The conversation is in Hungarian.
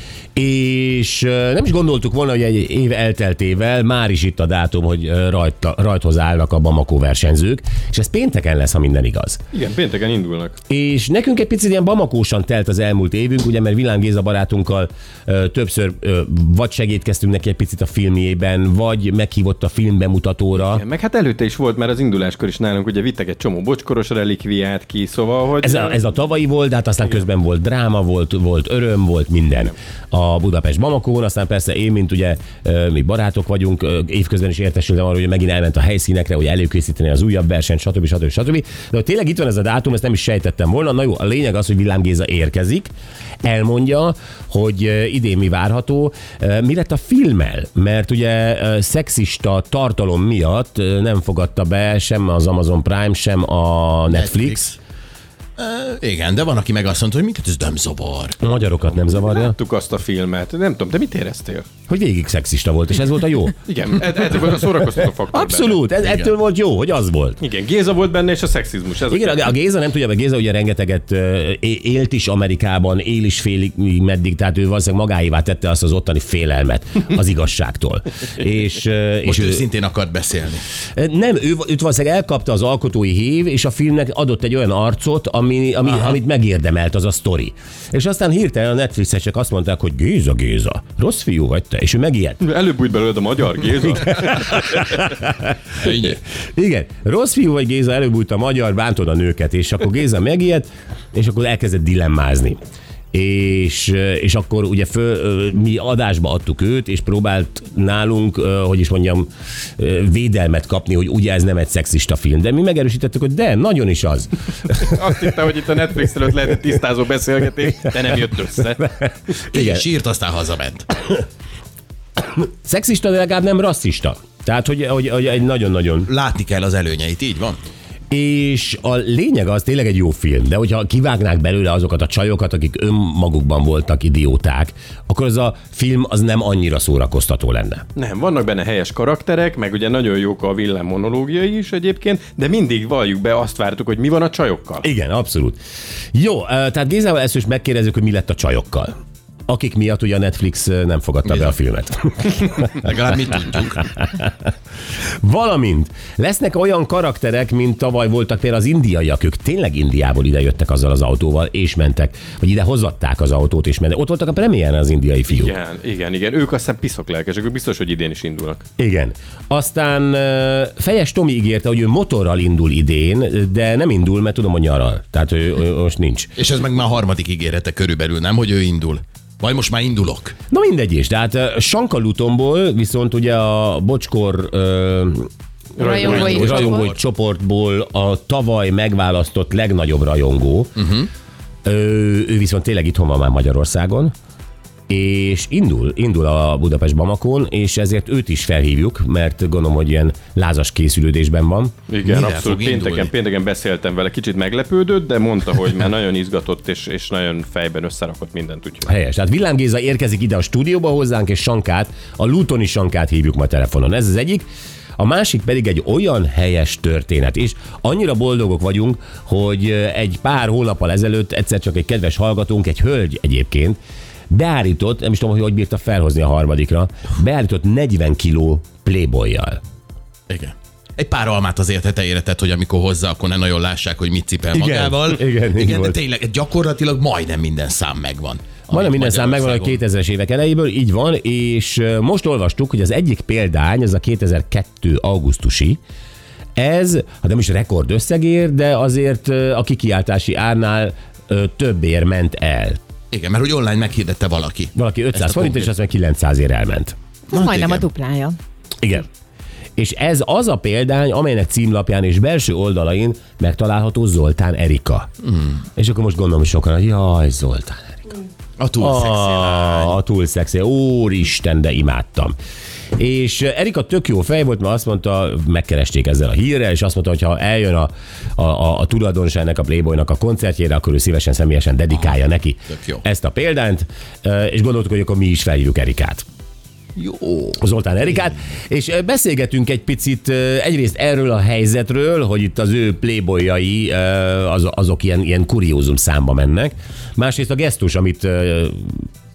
és ö, nem is gondoltuk volna, hogy egy év elteltével már is itt a dátum, hogy ö, rajta, rajthoz állnak a Bamako versenyzők, és ez pénteken lesz, ha minden igaz. Igen, pénteken indulnak. És nekünk egy picit ilyen bamakósan telt az elmúlt évünk, ugye, mert Vilán Géza barátunkkal ö, többször ö, vagy segítkeztünk neki egy picit a filmjében, vagy meghívott a filmbemutatóra. Meg hát előtte is volt már az induláskor is nálunk, ugye vittek egy csomó bocskoros relikviát ki, szóval, hogy... Ez a, ez a tavalyi volt, de hát aztán közben volt dráma, volt, volt öröm, volt minden a Budapest Bamakón, aztán persze én, mint ugye ö, mi barátok vagyunk, ö, évközben is értesültem arról, hogy megint elment a helyszínekre, hogy előkészíteni az újabb versenyt, stb. stb. stb. De hogy tényleg itt van ez a dátum, ezt nem is sejtettem volna. Na jó, a lényeg az, hogy Villám Géza érkezik, elmondja, hogy ö, idén mi várható. Ö, Mi lett a filmmel? Mert ugye ö, szexista tartalom miatt ö, nem fogadta be sem az Amazon Prime, sem a Netflix. Ö, Igen, de van, aki meg azt mondta, hogy minket ez nem zavar. A magyarokat nem zavarja, Láttuk azt a filmet. Nem tudom, te mit éreztél? hogy végig szexista volt, és ez volt a jó. Igen, ez, ez volt a szórakoztató faktor. Abszolút, ez, ettől volt jó, hogy az volt. Benne. Igen, Géza volt benne, és a szexizmus. Ez Igen, a- a Géza nem tudja, mert Géza ugye rengeteget ö, é- élt is Amerikában, él is félig meddig, tehát ő valószínűleg magáévá tette azt az ottani félelmet az igazságtól. és, ö, és Most ő, őszintén akart beszélni. nem, ő, őt valószínűleg elkapta az alkotói hív, és a filmnek adott egy olyan arcot, ami, ami, amit megérdemelt az a sztori. És aztán hirtelen a Netflixesek azt mondták, hogy Géza, Géza, rossz fiú vagy te, és ő megijedt. Előbb úgy belőled a magyar Géza. Így. Igen, rossz fiú vagy Géza, előbújt a magyar, bántod a nőket, és akkor Géza megijedt, és akkor elkezdett dilemmázni. És, eh, és akkor ugye föl, eh, mi adásba adtuk őt, és próbált nálunk, ö, hogy is mondjam, ö, védelmet kapni, hogy ugye ez nem egy szexista film. De mi megerősítettük, hogy de, nagyon is az. Azt hitte, hogy itt a Netflix előtt lehet egy tisztázó beszélgetés, de nem jött össze. Igen. Igen. Sírt, aztán hazament. Szexista, de legalább nem rasszista. Tehát, hogy, hogy, hogy egy nagyon-nagyon... Látni kell az előnyeit, így van? És a lényeg az tényleg egy jó film, de hogyha kivágnák belőle azokat a csajokat, akik önmagukban voltak idióták, akkor az a film az nem annyira szórakoztató lenne. Nem, vannak benne helyes karakterek, meg ugye nagyon jók a villám monológiai is egyébként, de mindig valljuk be, azt vártuk, hogy mi van a csajokkal. Igen, abszolút. Jó, ö, tehát Gézával ezt is megkérdezzük, hogy mi lett a csajokkal. Akik miatt ugye a Netflix ö, nem fogadta be a filmet. Legalább mi tudjuk. Valamint lesznek olyan karakterek, mint tavaly voltak például az indiaiak, ők tényleg Indiából ide jöttek azzal az autóval, és mentek, vagy ide hozatták az autót, és mentek. Ott voltak a premiéren az indiai fiúk. Igen. Igen, igen, igen. Ők aztán piszok lelkesek, ők biztos, hogy idén is indulnak. Igen. Aztán ö, Fejes Tomi ígérte, hogy ő motorral indul idén, de nem indul, mert tudom, hogy nyaral. Tehát ő, ő most nincs. És ez meg már a harmadik ígérete körülbelül, nem, hogy ő indul. Vagy most már indulok. Na mindegy is, tehát ö, Sankalutomból viszont ugye a Bocskor ö, Rajongói rajongói, rajongói csoport. csoportból a tavaly megválasztott legnagyobb rajongó. Mhm. Uh-huh. Ő, ő viszont tényleg itthon van már Magyarországon, és indul, indul a Budapest Bamakon, és ezért őt is felhívjuk, mert gondolom, hogy ilyen lázas készülődésben van. Igen, Mire abszolút. fog indulni? Pénteken, pénteken beszéltem vele, kicsit meglepődött, de mondta, hogy már nagyon izgatott és, és nagyon fejben összerakott mindent, úgyhogy. Helyes. Tehát Villám Géza érkezik ide a stúdióba hozzánk, és Sankát, a Lutoni Sankát hívjuk ma telefonon. Ez az egyik. A másik pedig egy olyan helyes történet, és annyira boldogok vagyunk, hogy egy pár hónappal ezelőtt egyszer csak egy kedves hallgatónk, egy hölgy egyébként, beállított, nem is tudom, hogy hogy bírta felhozni a harmadikra, beállított 40 kiló playboyjal. Igen. Egy pár almát azért tetejére tett, hogy amikor hozzá, akkor ne nagyon lássák, hogy mit cipel igen, magával. igen, így igen de volt. tényleg gyakorlatilag majdnem minden szám megvan. Majdnem amit minden szám megvan a Magyarországon- 2000-es évek elejéből, így van, és ö, most olvastuk, hogy az egyik példány, ez a 2002 augusztusi, ez, hát nem is rekord összegér, de azért ö, a kikiáltási árnál ö, többért ment el. Igen, mert hogy online meghirdette valaki. Valaki 500 Ezt a forint, és konkrét- azt meg 900 ér elment. Ez majdnem a igen. duplája. Igen. És ez az a példány, amelynek címlapján és belső oldalain megtalálható Zoltán Erika. Mm. Hmm. És akkor most gondolom, hogy sokan, hogy jaj, Zoltán Erika. A túl oh. Ah, a túl szexi. Úristen, de imádtam. És eh, Erika tök jó fej volt, mert azt mondta, megkeresték ezzel a hírrel, és azt mondta, hogy ha eljön a, a, a, a tulajdonosának, a Playboynak a koncertjére, akkor ő szívesen, személyesen dedikálja neki Ah, tök jó. ezt a példányt, eh, és gondoltuk, hogy akkor mi is felhívjuk Erikát. Jó. Zoltán Erikát, és eh, beszélgetünk egy picit eh, egyrészt erről a helyzetről, hogy itt az ő playboyai eh, az, azok ilyen, ilyen kuriózum számba mennek, másrészt a gesztus, amit eh,